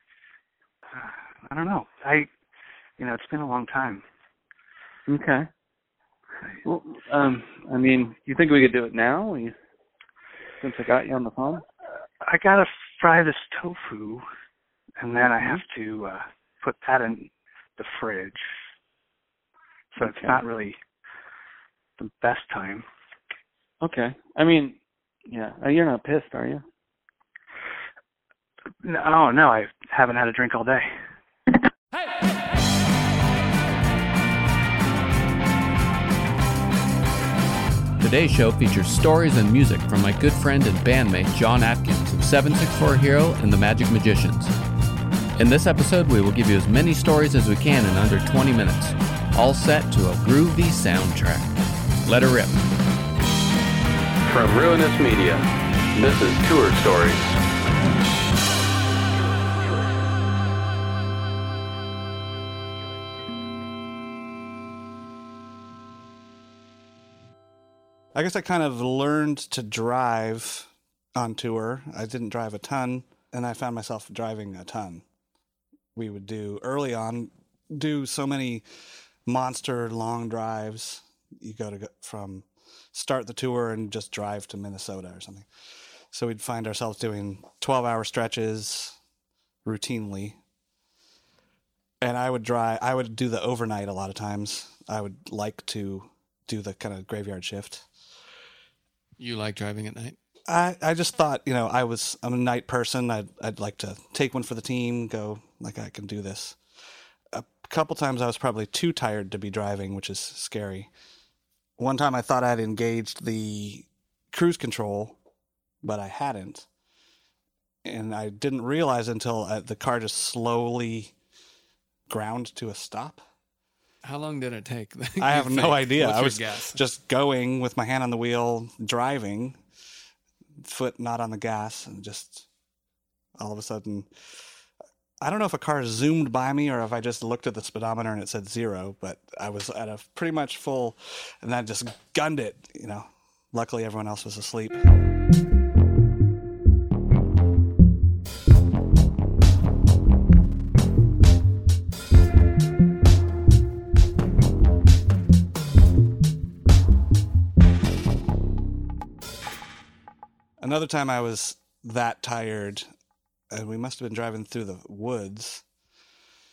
Uh, I don't know. I, you know, it's been a long time. Okay. Well, um, I mean, you think we could do it now? You, since I got you on the phone. I gotta fry this tofu, and then I have to uh put that in the fridge. So it's not really the best time. Okay. I mean, yeah. Uh, You're not pissed, are you? No, oh, no, I haven't had a drink all day. Today's show features stories and music from my good friend and bandmate John Atkins of 764 Hero and the Magic Magicians. In this episode, we will give you as many stories as we can in under 20 minutes, all set to a groovy soundtrack. Let her rip. From Ruinous Media, this is Tour Stories. I guess I kind of learned to drive on tour. I didn't drive a ton, and I found myself driving a ton. We would do early on, do so many monster long drives. You go to go from start the tour and just drive to Minnesota or something. So we'd find ourselves doing 12 hour stretches routinely. And I would drive, I would do the overnight a lot of times. I would like to do the kind of graveyard shift. You like driving at night? I, I just thought, you know, I was I'm a night person. I'd I'd like to take one for the team, go like I can do this. A couple times I was probably too tired to be driving, which is scary. One time I thought I'd engaged the cruise control, but I hadn't. And I didn't realize until uh, the car just slowly ground to a stop. How long did it take? I have no idea. What's I was guess? just going with my hand on the wheel, driving, foot not on the gas, and just all of a sudden, I don't know if a car zoomed by me or if I just looked at the speedometer and it said zero, but I was at a pretty much full, and then just gunned it. You know, luckily everyone else was asleep. Another time I was that tired, and we must have been driving through the woods,